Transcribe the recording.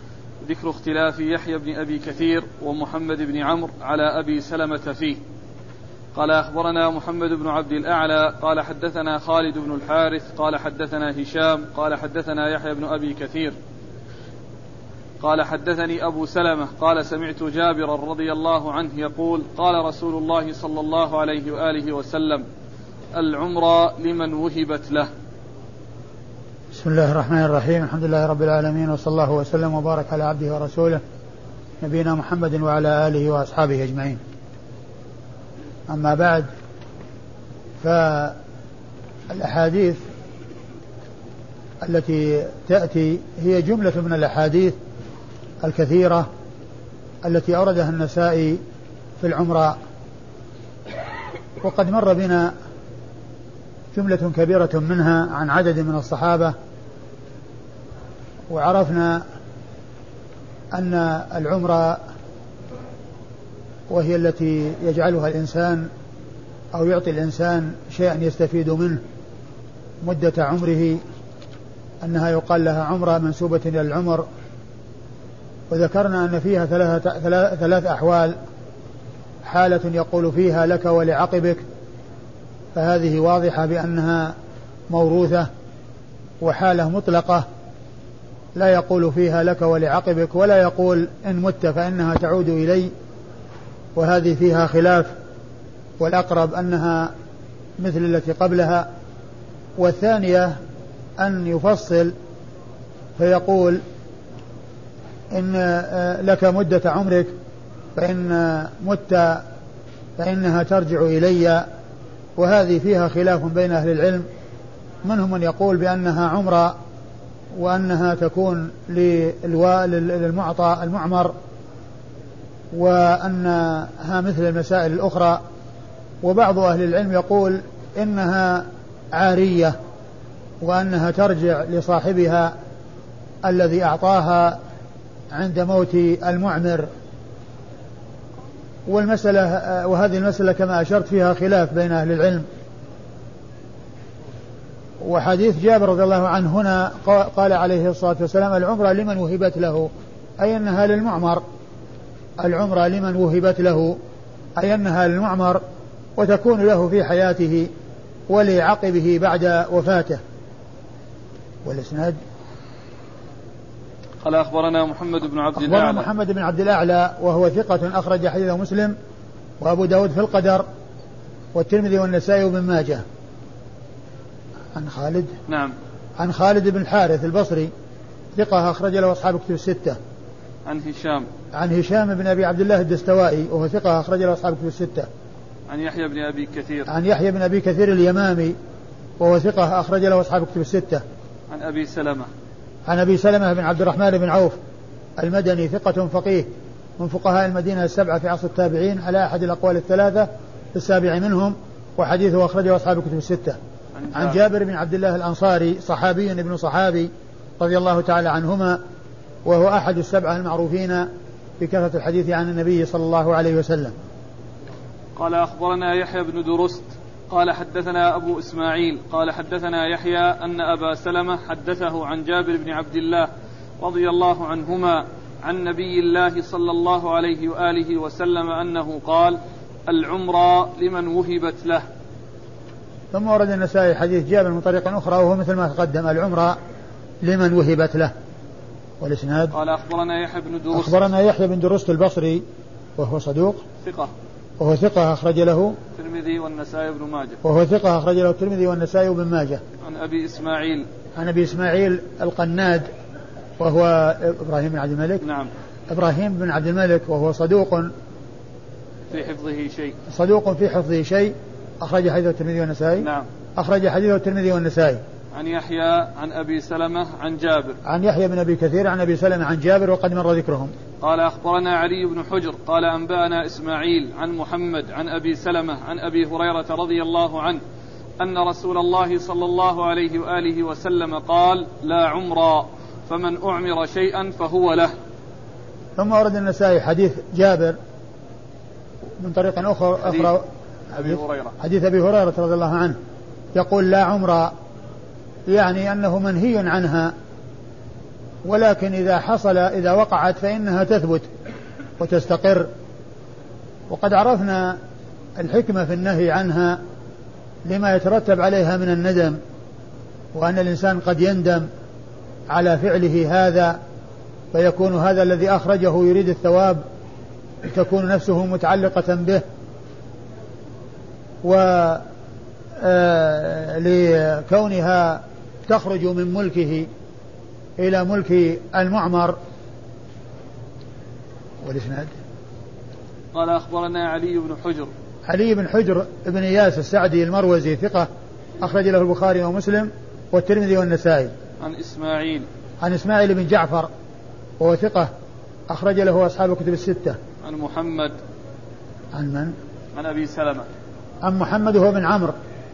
ذكر اختلاف يحيى بن أبي كثير ومحمد بن عمرو على أبي سلمة فيه. قال أخبرنا محمد بن عبد الأعلى قال حدثنا خالد بن الحارث قال حدثنا هشام قال حدثنا يحيى بن أبي كثير. قال حدثني أبو سلمة قال سمعت جابرا رضي الله عنه يقول قال رسول الله صلى الله عليه وآله وسلم العمرة لمن وهبت له. بسم الله الرحمن الرحيم. الحمد لله رب العالمين وصلى الله وسلم وبارك على عبده ورسوله نبينا محمد وعلى آله وأصحابه أجمعين. أما بعد فالأحاديث التي تأتي هي جملة من الأحاديث الكثيرة التي أوردها النسائي في العمراء وقد مر بنا جملة كبيرة منها عن عدد من الصحابة وعرفنا أن العمرة وهي التي يجعلها الإنسان أو يعطي الإنسان شيئا يستفيد منه مدة عمره أنها يقال لها عمرة منسوبة إلى العمر. وذكرنا أن فيها ثلاثة ثلاث أحوال حالة يقول فيها لك ولعقبك فهذه واضحة بأنها موروثة وحالة مطلقة لا يقول فيها لك ولعقبك ولا يقول إن مت فإنها تعود إلي وهذه فيها خلاف والأقرب أنها مثل التي قبلها والثانية أن يفصل فيقول إن آه، لك مدة عمرك فإن مت فإنها ترجع إلي وهذه فيها خلاف بين أهل العلم. منهم من يقول بأنها عمرة وأنها تكون للمعطى المعمر وأنها مثل المسائل الأخرى. وبعض أهل العلم يقول إنها عارية وأنها ترجع لصاحبها الذي أعطاها عند موت المعمر. والمسألة وهذه المسألة كما أشرت فيها خلاف بين أهل العلم. وحديث جابر رضي الله عنه هنا قال عليه الصلاة والسلام العمرة لمن وهبت له؟ أي أنها للمعمر العمرة لمن وهبت له؟ أي أنها للمعمر وتكون له في حياته ولعقبه بعد وفاته. والإسناد قال أخبرنا محمد بن عبد الأعلى. أخبرنا محمد بن عبد الأعلى وهو ثقة أخرج حديثه مسلم وأبو داود في القدر والترمذي والنسائي وابن ماجه. عن خالد. نعم. عن خالد بن الحارث البصري ثقة أخرج له أصحاب كتب الستة. عن هشام. عن هشام بن أبي عبد الله الدستوائي وهو ثقة أخرج له أصحاب كتب الستة. عن يحيى بن أبي كثير. عن يحيى بن أبي كثير اليمامي وهو ثقة أخرج له أصحاب كتب الستة. عن أبي سلمة. عن أبي سلمة بن عبد الرحمن بن عوف المدني ثقة فقيه من فقهاء المدينة السبعة في عصر التابعين على أحد الأقوال الثلاثة السابع منهم وحديثه أخرجه أصحاب الكتب الستة. عن جابر بن عبد الله الأنصاري صحابي ابن صحابي رضي الله تعالى عنهما وهو أحد السبعة المعروفين بكثرة الحديث عن النبي صلى الله عليه وسلم. قال أخبرنا يحيى بن درست قال حدثنا أبو إسماعيل قال حدثنا يحيى أن أبا سلمة حدثه عن جابر بن عبد الله رضي الله عنهما عن نبي الله صلى الله عليه وآله وسلم أنه قال العمرة لمن وهبت له. ثم ورد النسائي حديث جابر من طريق أخرى وهو مثل ما تقدم العمرة لمن وهبت له. والإسناد؟ قال أخبرنا يحيى بن درست أخبرنا يحيى بن درست البصري وهو صدوق. ثقة. وهو ثقة أخرج له الترمذي والنسائي بن ماجه. وهو ثقة أخرج له الترمذي والنسائي بن ماجه. عن أبي إسماعيل. عن أبي إسماعيل القناد وهو إبراهيم بن عبد الملك. نعم. إبراهيم بن عبد الملك وهو صدوق في حفظه شيء. صدوق في حفظه شيء. أخرج حديثه الترمذي والنسائي. نعم. أخرج حديثه الترمذي والنسائي. عن يحيى عن أبي سلمة عن جابر. عن يحيى بن أبي كثير عن أبي سلمة عن جابر وقد مر ذكرهم. قال أخبرنا علي بن حجر قال أنبأنا إسماعيل عن محمد عن أبي سلمة عن أبي هريرة رضي الله عنه أن رسول الله صلى الله عليه وآله وسلم قال لا عمرا فمن أعمر شيئا فهو له. ثم ورد النسائي حديث جابر من طريق أخرى أخرى أبي هريرة. حديث أبي هريرة رضي الله عنه. يقول لا عمر يعني أنه منهي عنها. ولكن إذا حصل إذا وقعت فإنها تثبت وتستقر. وقد عرفنا الحكمة في النهي عنها لما يترتب عليها من الندم وأن الإنسان قد يندم على فعله هذا فيكون هذا الذي أخرجه يريد الثواب تكون نفسه متعلقة به. و آه، لكونها تخرج من ملكه إلى ملك المعمر. والإسناد؟ قال أخبرنا علي بن حجر. علي بن حجر بن إياس السعدي المروزي ثقة أخرج له البخاري ومسلم والترمذي والنسائي. عن إسماعيل. عن إسماعيل بن جعفر وهو ثقة أخرج له أصحاب الكتب الستة. عن محمد. عن من؟ عن أبي سلمة. عن محمد هو بن عمرو.